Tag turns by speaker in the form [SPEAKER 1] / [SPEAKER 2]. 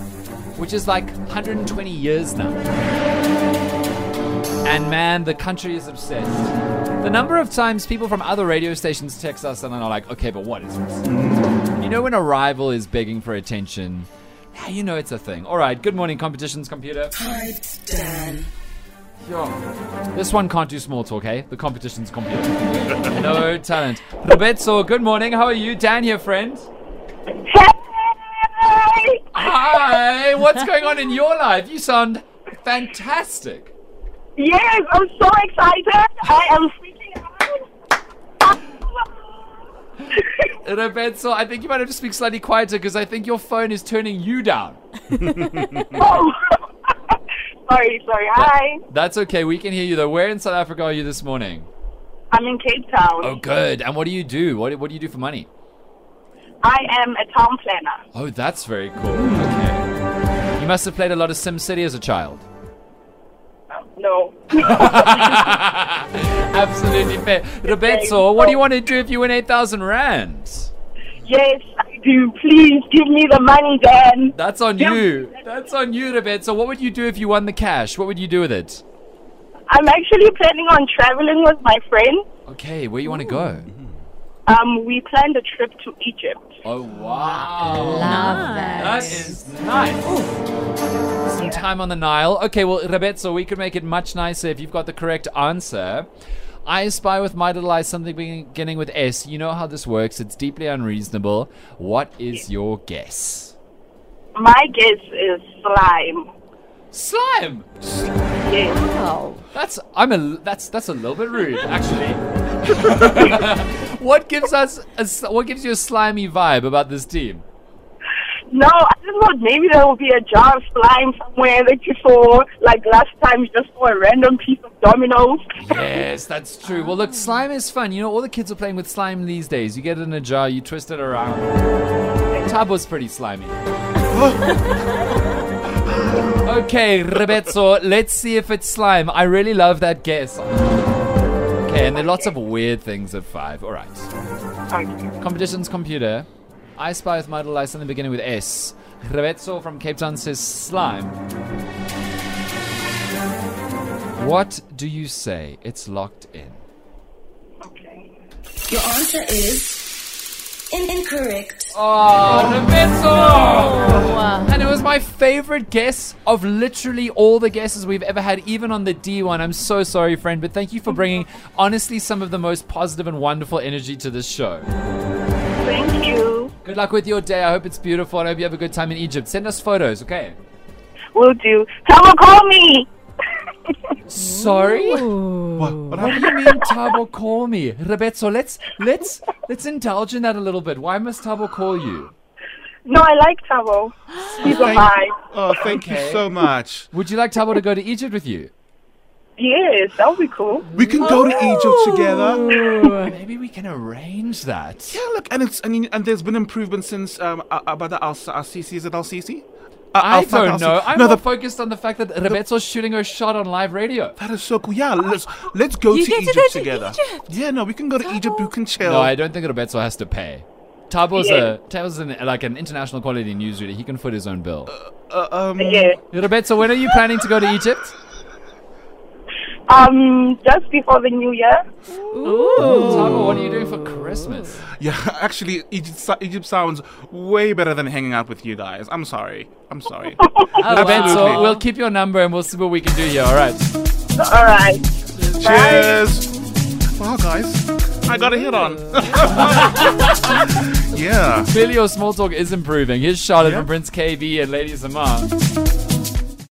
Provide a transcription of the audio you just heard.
[SPEAKER 1] which is like 120 years now. And man, the country is obsessed. The number of times people from other radio stations text us and are like, okay, but what is this? You know, when a rival is begging for attention, yeah, you know it's a thing. All right, good morning, competitions computer. This one can't do small talk, hey? The competition's complete. no talent. Roberto, good morning. How are you? Dan here, friend. Hi. What's going on in your life? You sound fantastic.
[SPEAKER 2] Yes, I'm so excited. I am freaking out.
[SPEAKER 1] Roberto, I think you might have to speak slightly quieter because I think your phone is turning you down.
[SPEAKER 2] oh. sorry, sorry. Hi.
[SPEAKER 1] That's okay. We can hear you though. Where in South Africa are you this morning?
[SPEAKER 2] I'm in Cape Town.
[SPEAKER 1] Oh, good. And what do you do? What, what do you do for money?
[SPEAKER 2] I am a town planner.
[SPEAKER 1] Oh, that's very cool. Okay. You must have played a lot of SimCity as a child.
[SPEAKER 2] No.
[SPEAKER 1] Absolutely fair. Roberto, what do you want to do if you win 8,000 rands?
[SPEAKER 2] yes, I do. Please give me the money, Dan.
[SPEAKER 1] That's on you. That's on you, Roberto. What would you do if you won the cash? What would you do with it?
[SPEAKER 2] I'm actually planning on traveling with my friend.
[SPEAKER 1] Okay, where you want to go?
[SPEAKER 2] Um, we planned a trip to Egypt.
[SPEAKER 1] Oh, wow.
[SPEAKER 3] Love that.
[SPEAKER 1] That is nice. Some time on the Nile. Okay, well, Roberto, we could make it much nicer if you've got the correct answer. I spy with my little eyes something beginning with S. You know how this works. It's deeply unreasonable. What is your guess?
[SPEAKER 2] My guess is slime.
[SPEAKER 1] Slime.
[SPEAKER 2] Yes.
[SPEAKER 3] Wow.
[SPEAKER 1] That's I'm a that's that's a little bit rude actually. what gives us a, s- what gives you a slimy vibe about this team?
[SPEAKER 2] No, I just thought maybe there will be a jar of slime somewhere that you saw, like last time you just saw a random piece of dominoes.
[SPEAKER 1] Yes, that's true. Well, look, slime is fun. You know, all the kids are playing with slime these days. You get it in a jar, you twist it around. Tub was pretty slimy. okay, Rebezzo, let's see if it's slime. I really love that guess. Okay, and there are lots of weird things at five. All right. Competitions computer. I spy with my little eye something beginning with S. Rebezzo from Cape Town says slime. What do you say? It's locked in.
[SPEAKER 2] Okay.
[SPEAKER 4] Your answer is in- incorrect.
[SPEAKER 1] Oh, Rebezzo!
[SPEAKER 3] Wow.
[SPEAKER 1] And it was my favorite guess of literally all the guesses we've ever had, even on the D1. I'm so sorry, friend, but thank you for bringing, honestly, some of the most positive and wonderful energy to this show.
[SPEAKER 2] Thank you.
[SPEAKER 1] Good luck with your day. I hope it's beautiful. and I hope you have a good time in Egypt. Send us photos, okay?
[SPEAKER 2] Will do. Tama, call me.
[SPEAKER 1] Sorry? What do you mean Tabo call me? Rebezzo, let's let's let's indulge in that a little bit. Why must Tabo call you?
[SPEAKER 2] No, I like Tavo. He's a vibe.
[SPEAKER 5] Oh, thank you so much.
[SPEAKER 1] Would you like Tabo to go to Egypt with you?
[SPEAKER 2] Yes, that would be cool.
[SPEAKER 5] We can go to Egypt
[SPEAKER 1] Oh.
[SPEAKER 5] together.
[SPEAKER 1] Maybe we can arrange that.
[SPEAKER 5] Yeah, look, and it's and, and there's been improvement since um uh, about the Al Sisi. Is it Al Sisi?
[SPEAKER 1] I don't know. I'm
[SPEAKER 5] no,
[SPEAKER 1] more
[SPEAKER 5] the,
[SPEAKER 1] focused on the fact that Rebezzo's shooting her shot on live radio.
[SPEAKER 5] that is so cool. Yeah, let's let's go
[SPEAKER 3] You
[SPEAKER 5] to
[SPEAKER 3] get to
[SPEAKER 5] Egypt
[SPEAKER 3] go to
[SPEAKER 5] together.
[SPEAKER 3] Egypt.
[SPEAKER 5] Yeah, no, we can go to Egypt. We can chill.
[SPEAKER 1] No, I don't think Rebezzo has to pay. Tabo's
[SPEAKER 2] Yeah.
[SPEAKER 1] a Tabo's an, like an international quality newsreader. He can foot his own bill.
[SPEAKER 5] uh, um,
[SPEAKER 2] Yeah.
[SPEAKER 1] Rebezzo, when are you planning to go to Egypt?
[SPEAKER 2] Um, just before the new year.
[SPEAKER 1] Tabo, what are you doing for Christmas?
[SPEAKER 5] yeah, actually, Egypt so- Egypt sounds way better than hanging out with you guys. I'm sorry. I'm sorry.
[SPEAKER 1] Rebezzo,
[SPEAKER 5] Absolutely.
[SPEAKER 1] we'll keep your number and we'll see what we can do here. All right.
[SPEAKER 2] All right.
[SPEAKER 5] Cheers. Wow, guys, I got a hit on. yeah.
[SPEAKER 1] Clearly, your small talk is improving. Here's Charlotte
[SPEAKER 5] Yeah.
[SPEAKER 1] from Prince KB and Lady Samar.